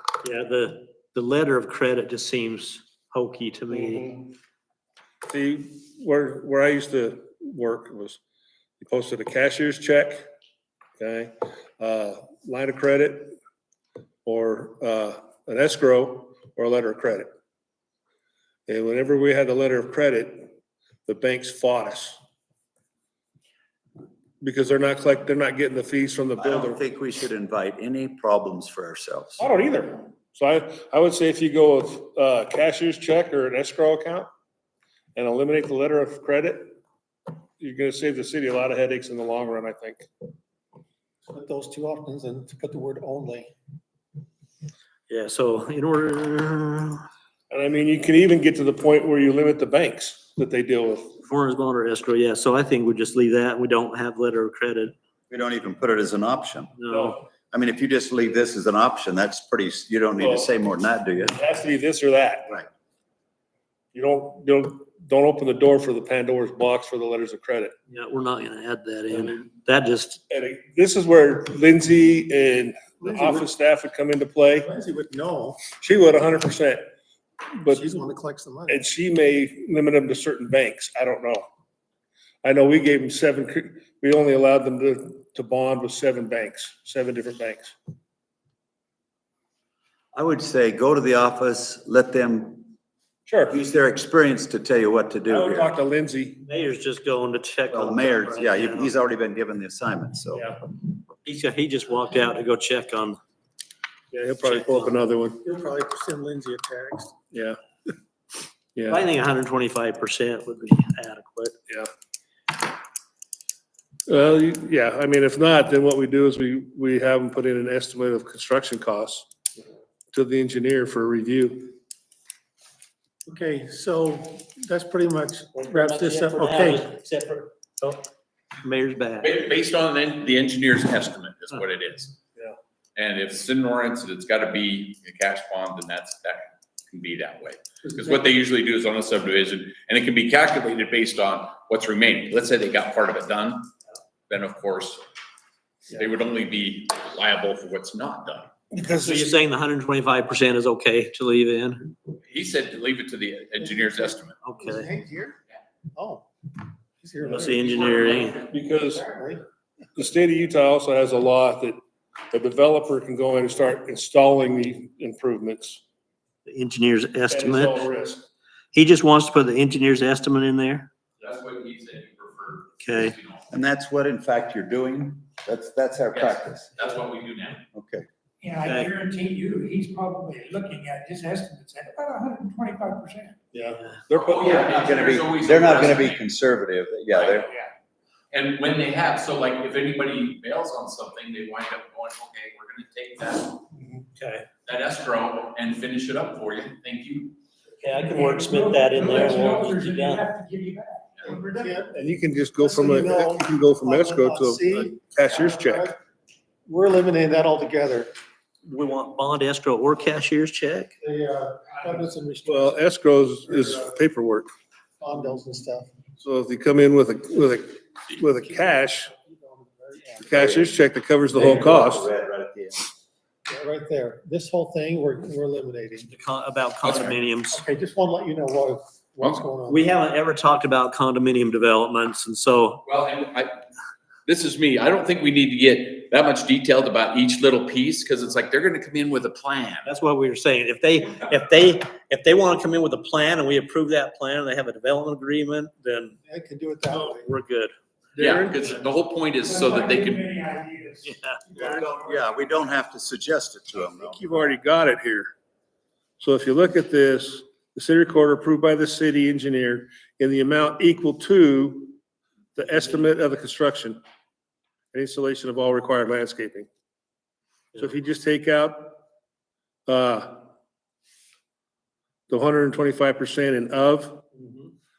Yeah, the, the letter of credit just seems hokey to Mm-hmm. me. the, where, where I used to work was, you posted a cashier's check, okay? Uh, line of credit, or, uh, an escrow, or a letter of credit. And whenever we had a letter of credit, the banks fought us. Because they're not collect, they're not getting the fees from the I builder. don't think we should invite any problems for ourselves. I don't either. So I, I would say if you go with uh cashier's check or an escrow account and eliminate the letter of credit, you're gonna save the city a lot of headaches in the long run, I think. Put those two options and to put the word only. Yeah, so in order, And I mean, you can even get to the point where you limit the banks that they deal with. foreigner's bond or escrow, yeah, so I think we just leave that. We don't have letter of credit. We don't even put it as an option. No, I mean, if you just leave this as an option, that's pretty, you don't need Well- to say more than that, do you? It has to be this or that. Right. You don't, don't, don't open the door for the Pandora's box for the letters of credit. yeah, we're not gonna add that in. That just, And it- this is where Lindsay and the Lindsay would- office staff would come into play. Lindsay would know, She would hundred percent. But she's the one that collects the money. And she may limit them to certain banks. I don't know. I know we gave them seven, cre- we only allowed them to, to bond with seven banks, seven different banks. I would say go to the office, let them Sure. I use their experience to tell you what to do would talk here. to Lindsay. mayor's just going to check Well, on. the them mayor, right yeah, now. he- he's already been given the assignment, so. Yeah, He's, he just walked out to go check on. yeah, he'll probably pull up another one. You'll probably send Lindsay a text. Yeah. I Yeah, think hundred and twenty-five percent would be adequate. well, you- yeah, I mean, if not, then what we do is we, we have them put in an estimate of construction costs to the engineer for review. Okay, so that's pretty much wraps this up. Okay, Except for, oh, mayor's back. Ba- Based on the the engineer's estimate is what it is. Yeah. And if it's in Lawrence, and it's gotta be a cash bond, then that's, that can be that way. Because what they usually do is on a subdivision, and it can be calculated based on what's remaining. Let's say they got part of it done, then of course, they would only be liable for what's not done. Because So you're saying the hundred and twenty-five percent is okay to leave in? He said to leave it to the engineer's estimate. Okay. here? Oh. He's here. That's the engineering. Because Apparently. The state of Utah also has a law that a developer can go in and start installing the improvements. The engineer's at his own estimate. risk. He just wants to put the engineer's estimate in there? That's what he said he preferred. Okay. You know, And that's what in fact you're doing. That's, that's our Yes. practice. That's what we do now. Okay. And I Okay. guarantee you, he's probably looking at his estimates at about hundred and twenty-five percent. Yeah. They're Oh, putting, yeah. Not gonna engineers be, always they're not gonna be underestimate. conservative. Yeah, they're, And when they have, so like if anybody bails on something, they wind up going, okay, we're gonna take that, Okay. that escrow and finish it up for you, thank you. Okay, I can We'll- wordsmith that in we'll there. let you know if and we'll there's get you any done. left to give you back. When we're done. and you can just go from, a Listen, you know, you can go from escrow to a See? cashier's check. We're eliminating that altogether. Do we want bond escrow or cashier's check? The, uh, covenants and Well, restrictions, escrow is- is paperwork. bond bills and stuff. So if you come in with a, with a, with a cash, a cashier's check that covers the whole cost. Red right at the end. Yeah, Right there. This whole thing, we're, we're eliminating. The con- About condominiums. Okay, just want to let you know what, what's going on. We haven't ever talked about condominium developments and so, Well, and I, this is me, I don't think we need to get that much detailed about each little piece, cause it's like, they're gonna come in with a plan. that's what we were saying. If they, if they, if they want to come in with a plan and we approve that plan and they have a development agreement, then I can do it that way. we're good. Yeah, cause the whole point is so that they Give can, them any ideas. Yeah. We don't- Yeah, we don't have to suggest it to them though. You've already got it here. So if you look at this, the city recorder approved by the city engineer in the amount equal to the estimate of the construction and installation of all required landscaping. So if you just take out, uh, the hundred and twenty-five percent and of Mhm.